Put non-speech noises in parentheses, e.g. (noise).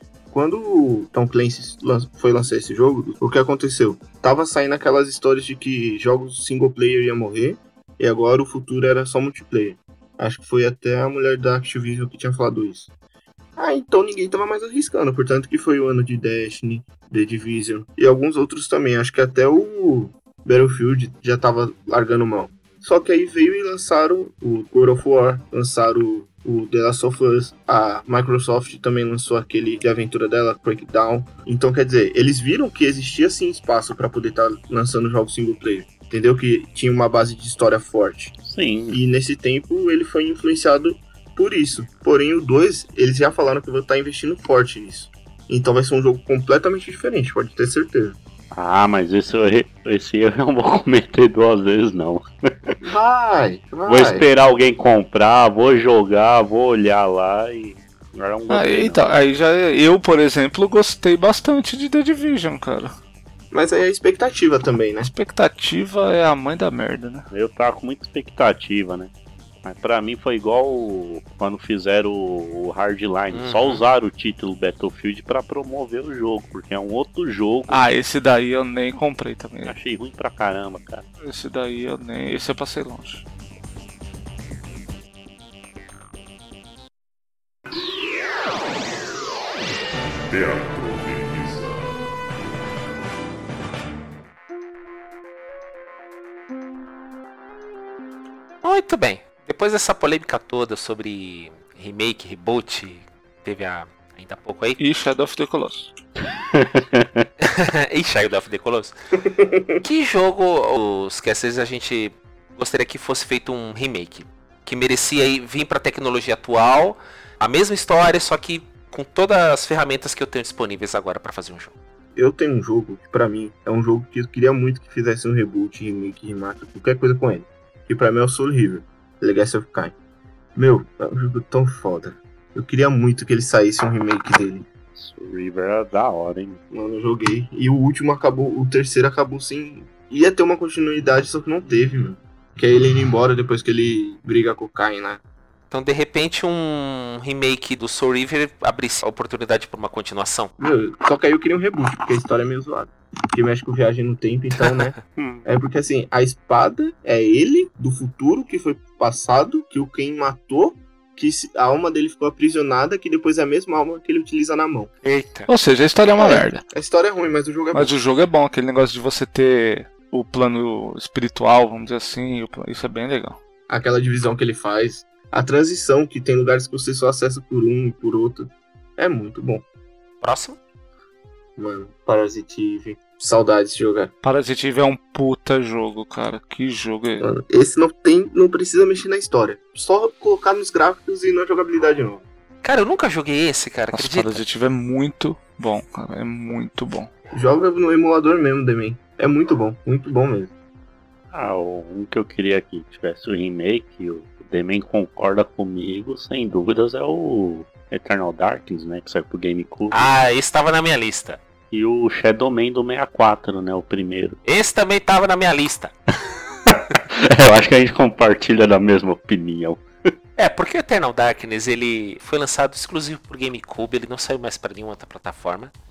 quando o Tom Clancy lan- foi lançar esse jogo, o que aconteceu? Tava saindo aquelas histórias de que jogos single player ia morrer, e agora o futuro era só multiplayer. Acho que foi até a mulher da Activision que tinha falado isso. Ah, então ninguém tava mais arriscando, portanto que foi o ano de Destiny, The Division e alguns outros também. Acho que até o Battlefield já tava largando mão. Só que aí veio e lançaram o God of War, lançaram o, o The Last of Us, a Microsoft também lançou aquele de aventura dela, Crackdown. Então, quer dizer, eles viram que existia sim espaço para poder estar lançando jogos single player. Entendeu? Que tinha uma base de história forte. Sim. E nesse tempo ele foi influenciado por isso. Porém, o 2, eles já falaram que vão estar investindo forte nisso. Então vai ser um jogo completamente diferente, pode ter certeza. Ah, mas esse, eu errei- esse erro eu (laughs) não vou cometer duas vezes, não. Vai, vai. Vou esperar alguém comprar, vou jogar, vou olhar lá e. Agora eu não Ah, gostei, não. então, aí já eu, por exemplo, gostei bastante de The Division, cara. Mas aí é a expectativa também, né? A expectativa é a mãe da merda, né? Eu tava com muita expectativa, né? Mas pra mim foi igual o- quando fizeram o o Hardline. Uhum. Só usaram o título Battlefield pra promover o jogo, porque é um outro jogo. Ah, esse daí eu nem comprei também. Achei ruim pra caramba, cara. Esse daí eu nem. Esse eu passei longe. Teatro Denizado. Muito bem. Depois dessa polêmica toda sobre remake, reboot, teve a, ainda há pouco (laughs) aí, E Shadow of the Colossus. e Shadow of the Colossus. que jogo, os casters, a gente gostaria que fosse feito um remake? Que merecia aí vir pra tecnologia atual, a mesma história, só que com todas as ferramentas que eu tenho disponíveis agora pra fazer um jogo. Eu tenho um jogo que, pra mim, é um jogo que eu queria muito que fizesse um reboot, remake, remaster, qualquer coisa com ele. Que pra mim é o Soul River, Legacy of Kain. Meu, é um jogo tão foda. Eu queria muito que ele saísse um remake dele. River é da hora, hein? Mano, eu joguei. E o último acabou, o terceiro acabou sem. Ia ter uma continuidade, só que não teve, mano. Que é ele indo embora depois que ele briga com o Kain, né? Então, de repente, um remake do Soul River abrisse a oportunidade pra uma continuação. Meu, só que aí eu queria um reboot, porque a história é meio zoada. Porque mexe com viagem no tempo, então, né? Hum. É porque assim, a espada é ele do futuro que foi passado, que o Ken matou, que se- a alma dele ficou aprisionada, que depois é a mesma alma que ele utiliza na mão. Eita. Ou seja, a história é uma É. merda. A história é ruim, mas o jogo é Mas bom. o jogo é bom, aquele negócio de você ter o plano espiritual, vamos dizer assim, o pla- isso é bem legal. Aquela divisão que ele faz, a transição que tem lugares que você só acessa por um e por outro, é muito bom. Próximo? Mano, Parasitive, saudades de jogar. Parasitive é um puta jogo, cara. Que jogo é? Mano, esse não tem, não precisa mexer na história, só colocar nos gráficos e na jogabilidade nova. Cara, eu nunca joguei esse, cara, Nossa, acredita? Parasitive é muito bom, cara. É muito bom. Joga no emulador mesmo também. É muito bom, muito bom mesmo. Ah, um que eu queria que tivesse o remake, o Demen concorda comigo, sem dúvidas, é o Eternal Darkness, né? Que saiu pro GameCube. Ah, esse tava na minha lista. E o Shadow Man do 64, né? O primeiro. (laughs) Esse também tava na minha lista. eu acho que a gente compartilha da mesma opinião. É, porque o Eternal Darkness ele foi lançado exclusivo por GameCube, ele não saiu mais pra nenhuma outra plataforma.